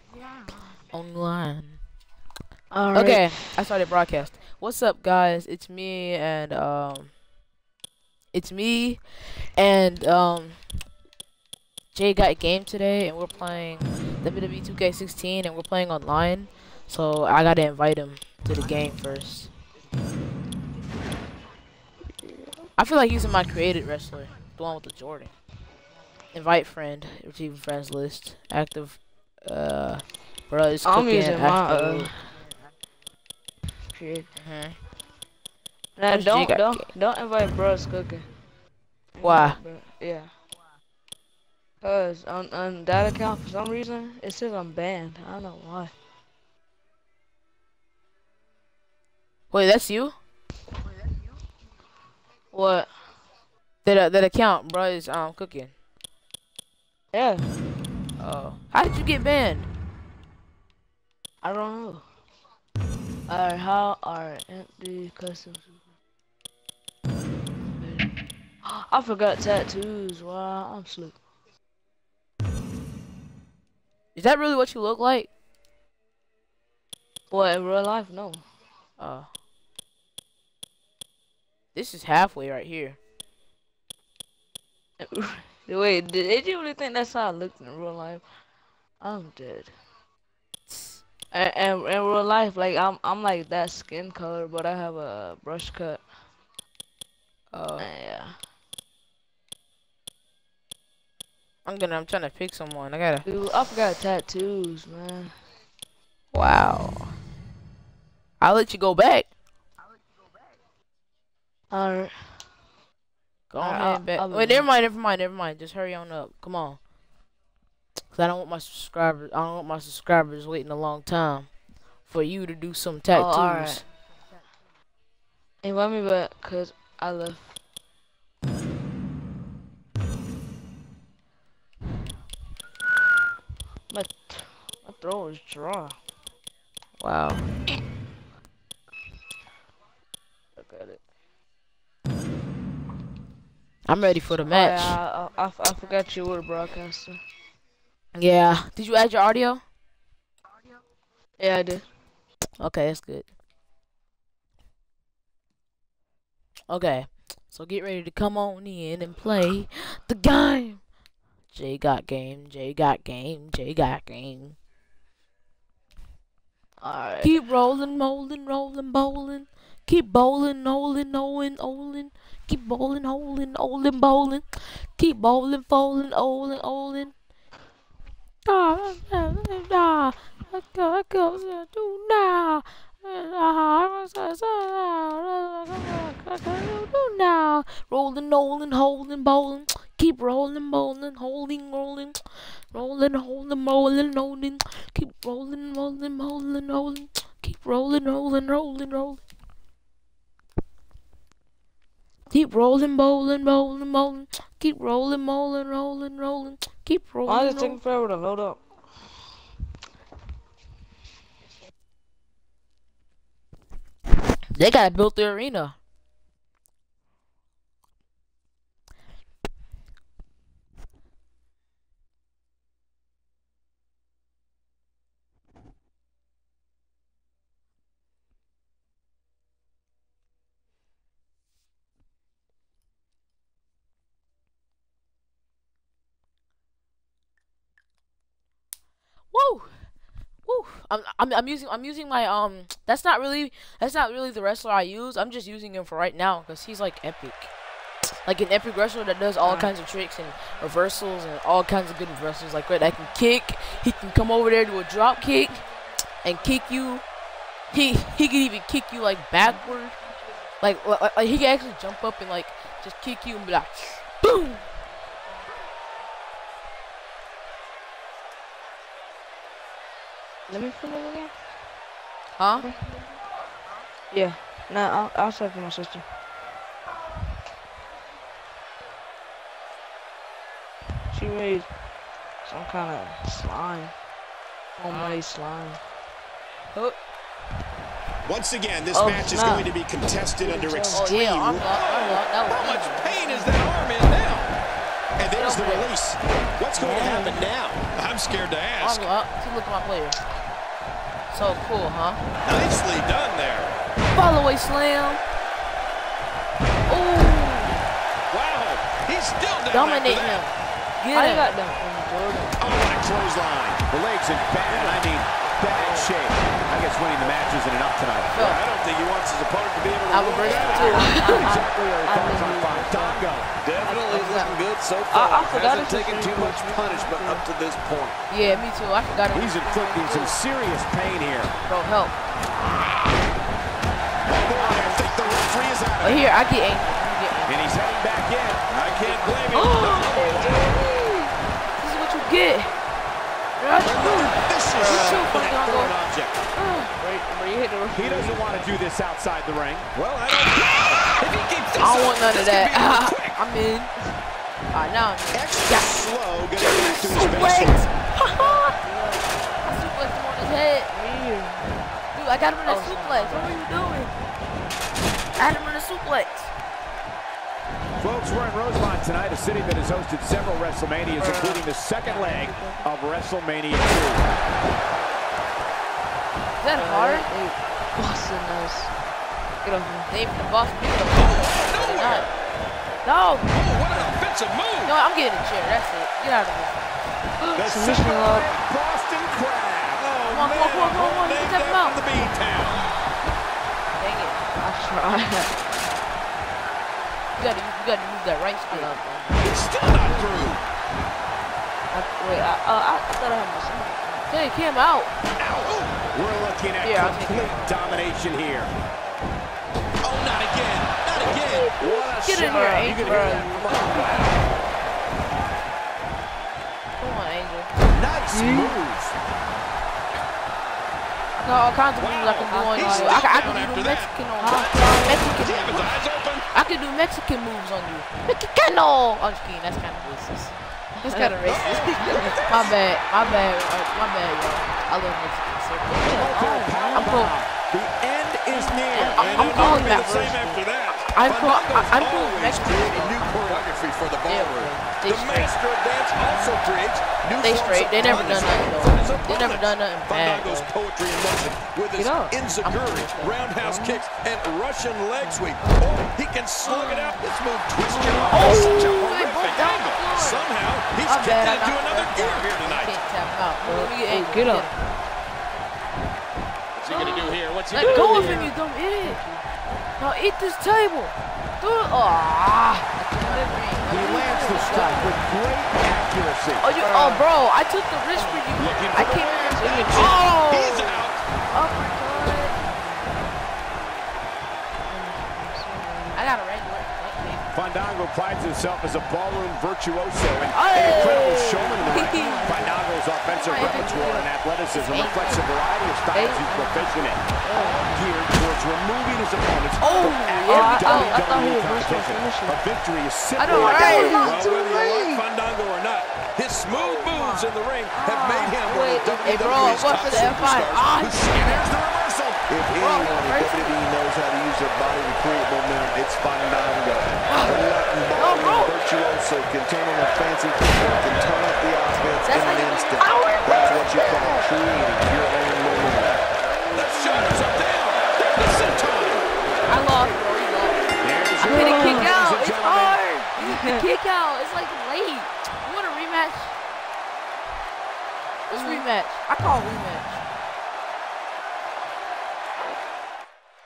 online. All right. Okay, I started broadcast. What's up, guys? It's me and um, it's me and um, Jay got a game today, and we're playing WWE 2K16, and we're playing online. So I gotta invite him to the game first. I feel like using my created wrestler, the one with the Jordan. Invite friend, receive friends list, active. Uh, bro, it's I'm using my active- uh, create. Mhm. Nah, don't don't don't invite bros cooking. Why? Yeah. Cause on on that account for some reason it says I'm banned. I don't know why. Wait, that's you? What? That uh, that account, bro, is um cooking. Yeah. Oh, how did you get banned? I don't know. Alright, how are empty customs? I forgot tattoos. Wow, I'm slow. Is that really what you look like? What in real life? No. Uh, this is halfway right here. Wait, did, did you really think that's how I looked in real life? I'm dead. And, and in real life, like I'm, I'm like that skin color, but I have a brush cut. Uh, Yeah. I'm gonna. I'm trying to pick someone. I gotta. Dude, I forgot tattoos, man. Wow. I'll let you go back. Alright. Go. I'll- back. I'll Wait, never mind. Never mind. Never mind. Just hurry on up. Come on. Cause I don't want my subscribers. I don't want my subscribers waiting a long time for you to do some oh, tattoos. alright. Invite me back, cause I left. My, my throat is dry. Wow. Look at it. I'm ready for the Oh, match. yeah, I, I, I forgot you were a broadcaster. Yeah. Did you add your audio? Yeah, I did. Okay, that's good. Okay, so get ready to come on in and play the game. Jay got game, Jay got game, Jay got game. Alright. Keep rolling, rolling, rolling, bowling. Keep bowling, rolling, rolling, rolling. Keep bowling, holding, holding, bowling. Keep bowling, falling, rolling, rolling. Now rolling, rolling, holding, bowling. Keep rolling, bowling, holding, rolling. Rolling, holding, rolling, rolling. Keep rolling, rolling, rolling, rolling. Keep rolling, rolling, rolling, rolling. Keep rolling, bowling, bowling, bowling. Keep rolling, rolling, rolling, rolling. Keep rolling. Why is it rolling. taking forever to load up? They gotta build the arena. Woo! Woo! I'm, I'm I'm using I'm using my um. That's not really that's not really the wrestler I use. I'm just using him for right now because he's like epic, like an epic wrestler that does all kinds of tricks and reversals and all kinds of good reversals. Like right, that can kick. He can come over there to a drop kick and kick you. He he can even kick you like backward. Like, like, like he can actually jump up and like just kick you and be like, boom. Let me fill it again. Huh? Yeah. No, I'll, I'll save for my sister. She made some kind of slime. Homemade slime. Oh. Once again, this Oh, match is snap. going to be contested under Oh, Oh extreme yeah, arm rules. lock, arm lock. That was How much easy. pain is that arm in now? And there's the release. What's going to happen now? I'm scared to ask. Arm lock. Take a look at my player. So cool, huh? Nicely done there. Fall away slam. Ooh, Wow. He's still dominating dominate after him. Get I him. got them from Jordan. Oh, what a clothesline. The legs in bad, I mean bad shape. I guess winning the match isn't enough tonight. Phil, I don't think he wants his opponent to be able to I will win break that. it too. exactly are your I thoughts on believe it. Fandango? Definitely looking good so far. I forgot Hasn't taken too much punishment up to this point. Yeah, me too. I forgot it. He's inflicting some serious pain here. Bro, help. Oh, boy, I think the referee is out of But it. here, I get angry. I get angry. And he's heading back in. I can't blame him. Oh, this is what you get. This is Bruh. a foreign object. Oh. Right, where you hit the He doesn't want to do this outside the ring. Well, I don't If he keeps this I don't want none of that. be over quick. I'm in. Alright, now I'm in. Extra slow getting back to his base. I suplexed him on his head. Dude, I got him in a Oh, suplex. What are you doing? I had him in a suplex. Folks, we're in Rosemont tonight, a city that has hosted several WrestleManias, including the second leg of WrestleMania 2. Is that hard? Uh, they busting us. Get off. They even the boss me though. They're Nowhere. not. No! Oh, what an offensive move. No, I'm getting a chair. That's it. Get out of here. The Submission second lock. Boston Crab. Oh, Come on, man, come on, come on, come on. named Get that after mouth. the B-Town. Dang it. I tried. You gotta, you use that right I stick. love them. It's still not through. I, wait, I, uh, I, I thought I had my son. Take him out. We're looking at Here, complete domination here. Oh, not again. Not again. What a Get in shot. here, You Angel. can hear that from up. Come on, Angel. Nice hmm? move. I got all kinds of moves I can do on you. I, can- I can do that. Mexican on you. Mexican Does he his eyes open? I can do Mexican moves on you. Mexicano! I'm just kidding. That's kind of racist. That's kind of racist. my bad. My bad. Uh, my bad, y'all. I love Mexican. So I'm cool. The end is near. I'm- I'm calling that be the same version. after that. I'm cool. I'm cool. always Mexican. creating new choreography for the ballroom. they The straight. master of dance also creates new They straight. They never done punishment nothing, though. They never done nothing bad, Fandango's though. poetry in motion with his enziguri, roundhouse mm-hmm. kicks, and Russian leg sweep. Oh, he can slug it out. This move twists you off oh, oh, such a horrific both down the angle. Somehow, he's My kicked bad. I into another gear here tonight. can't tap out. Let Hey, get up. What's he gonna do here? What's he Let gonna go of him, you dumb idiot. Now eat this table. Do it. Ah. He lands the strike with great accuracy. Oh, you, oh, bro, I took the risk for you. I for in. advantage. Oh. He's out. Uppercut. I got a regular. Fandango prides himself as a ballroom virtuoso and an incredible showman in the ring. Fandango's offensive repertoire and athleticism reflects a variety of styles he's proficient in, all geared towards removing his opponents Oh, from yeah. active I thought- I thought he was first one finishing. A victory is I know, a right? victory. Well, whether you like Fandango or not, his smooth moves in the ring have made him one Wait, of hey, bro, what top for the F5? superstars. Ah. And there's the reversal. If anyone in WWE knows how to use their body to create momentum, it's Fandango. A Latin No, bro. virtuoso can turn on a fancy kick, can turn up the offense That's in an instant. That's what you call creating your own momentum. The shoulders are down. The senton. I lost, bro. You lost. I a kick out. It's hard. The kick out. It's like late. You want a rematch? Let's mm. rematch. I call rematch.